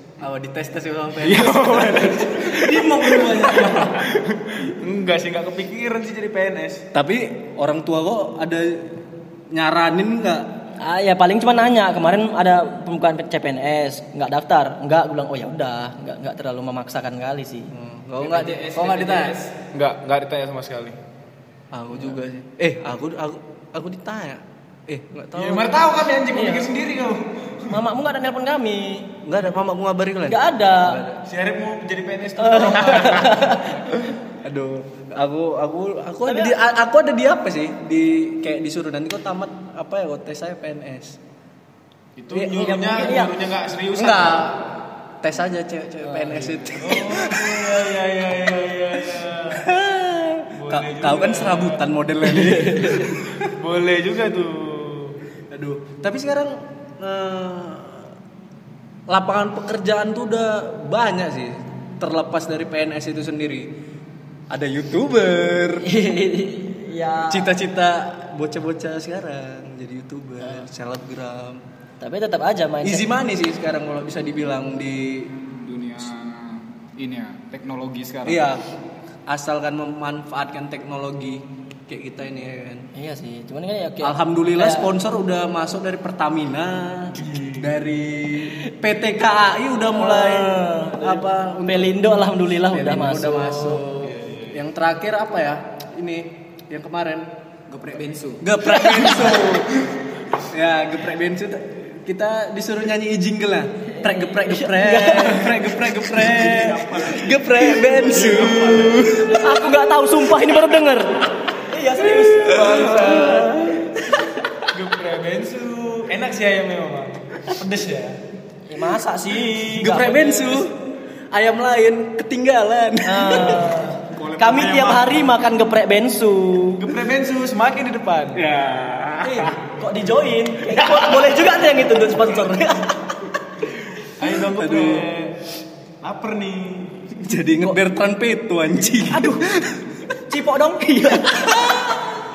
Apa dites tes sama PNS? ya, Dia mau berubah. Enggak sih, enggak kepikiran sih jadi PNS. Tapi orang tua kok ada nyaranin nggak? Ah, ya paling cuma nanya kemarin ada pembukaan CPNS nggak daftar nggak aku bilang oh ya udah nggak nggak terlalu memaksakan kali sih Kau Hmm, nggak di, kau nggak ditanya? Enggak, enggak ditanya sama sekali. Aku juga sih. Eh, aku aku aku ditanya. Eh, nggak tahu. Iya, Ya, mana tahu kan anjing mikir sendiri kau. mamamu nggak ada nelpon kami Enggak ada mamaku ngabarin kalian. nggak ada Si Arif mau jadi PNS tuh. Aduh, aku aku aku ada Tapi- di a- aku ada di apa sih? Di kayak disuruh nanti kau tamat apa ya? Kau tes saya PNS. itu Iya, iya, nyuruhnya mungkin iya. nyuruhnya nggak serius. Enggak. Tes aja cewek-cewek Oh, PNS itu. Iya iya iya iya. iya, iya. Ka- kau kan serabutan modelnya nih. Boleh juga tuh. Aduh, tapi sekarang eh, lapangan pekerjaan tuh udah banyak sih. Terlepas dari PNS itu sendiri. Ada YouTuber. ya Cita-cita bocah-bocah sekarang jadi YouTuber, selebgram. tapi tetap aja main Easy money sih sekarang kalau bisa dibilang di dunia ini ya teknologi sekarang iya asalkan memanfaatkan teknologi kayak kita ini ya kan. iya sih cuman kan ya kayak- Alhamdulillah kayak- sponsor udah masuk dari Pertamina, dari PT KAI udah mulai apa Pelindo alhamdulillah udah Pelindo Udah masuk. masuk. Yang terakhir apa ya? Ini yang kemarin geprek bensu geprek bensu. ya geprek bensu tuh kita disuruh nyanyi jingle lah. Prek geprek geprek, geprek geprek geprek, geprek bensu. Aku nggak tahu sumpah ini baru denger. iya serius. Geprek bensu. Enak sih ayamnya memang. Pedes ya. Ya, masa sih? Geprek Nggak- bensu. Ayam lain ketinggalan. Eh, Ah. Kami tiap hari makan geprek bensu. Geprek bensu semakin di depan. Eh, kok di join? boleh juga tuh yang itu untuk sponsor. Ayo dong geprek. Laper nih. Jadi ngeder trompet tuh anjing. Aduh. Cipok dong. Iya.